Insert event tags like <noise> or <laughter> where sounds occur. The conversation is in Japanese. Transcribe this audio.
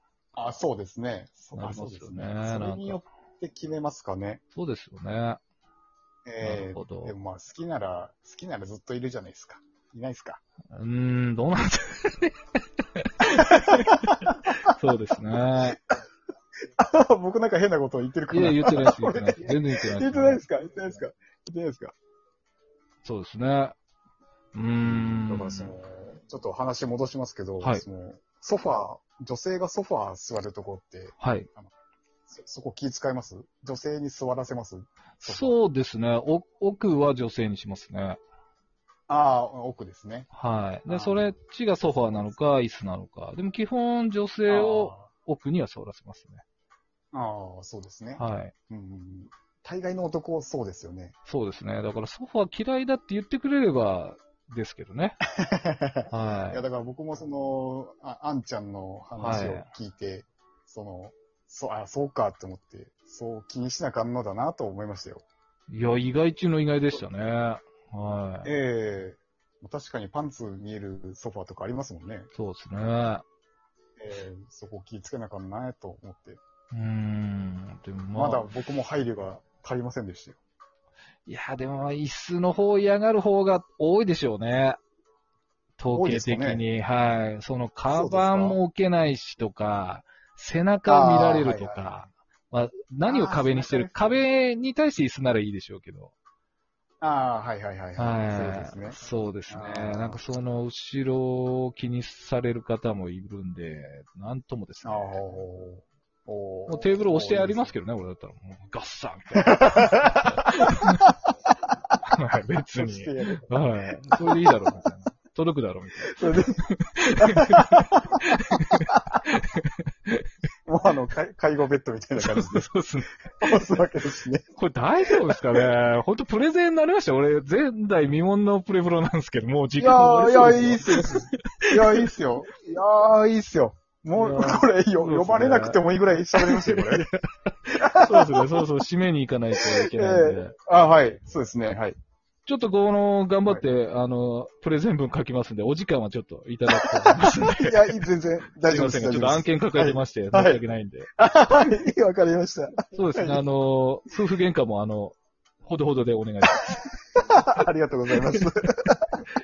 ー。あ、そうですね。そなありまそうすでよすねね。それによって決めますかね。そうですよね。なるええほどでもまあ、好きなら、好きならずっといるじゃないですか。いないですか。 <laughs> うーん、どう <laughs> なんですかね。そうですね。僕なんか変なことを言ってるかいなや、言ってないです、言ってないです。全然言ってないです。言ってないですか言ってないですか言ってないですかそうですね。うーん。だからその、ちょっと話戻しますけど、はいそのソファー、女性がソファー座るとこって、はい。そそこ気使います女性に座らせますそうですね。お奥は女性にしますね。ああ、奥ですね。はい。あで、ーそれっちがソファーなのか、椅子なのか。でも基本女性を奥には座らせますね。あーあー、そうですね。はい。うんうん、大概の男、そうですよね。そうですね。だからソファー嫌いだって言ってくれれば、ですけど <laughs> ね。はいや、い。だから僕もその、ああんちゃんの話を聞いて、その、そあ、そうかって思って、そう気にしなかんのだなと思いましたよ。いや、意外中の意外でしたね。はい。ええ確かにパンツ見えるソファーとかありますもんね。そうですね。うええそこ気ぃつけなかんなと思って。ーん。でもまあま、だ僕も配慮が足りませんでしたよ。いや、でも、椅子の方嫌がる方が多いでしょうね。統計的多いですかに。はい。その、カそうですかバンも置けないしとか、背中見られるとあーはいはか、まあ、何を壁にしてるあー壁に対して椅子ならいいでしょうけど。ああ、はいはいはい、はい。そうですね。そうですね。あーなんかその、後ろを気にされる方もいるんで、なんともですあねあ。、おもうテーブル押してありますけけどね、俺だったら。もうガッサンみ <laughs> たいな。はい別に。はい。それでいいだろう、みたいな。届くだろう、みたいそれで <laughs> もうあの、介介護ベッドみたいな感じ <laughs> な。そうですね。で押すわけですね。これ大丈夫ですかね本当プレゼンになりました。俺、前代未聞のプレプロなんですけど、もうい時間や終いわや、りいそういでっすよ。いや、いいっすよ。いやいいっすよ。も、いうやーこれよ、そうですね呼ばれなくてもいいぐらい喋りましたよ、これ。すよ。そうですね。そうそう、締めに行かないといけないんで。あ、はい。そうですね、はい。ちょっとこの、頑張って、あの、プレゼン文書きますんで、お時間はちょっといただくと思いますんで。 <laughs> いや、いい全然、大すい丈夫までせす。んが、ちょっと案件抱えてまして、はい申し訳ないんで。大丈夫ですはい、わかりました。そうですね、あの、夫婦喧嘩も、あの、ほどほどでお願いします。 <laughs> ありがとうございます。今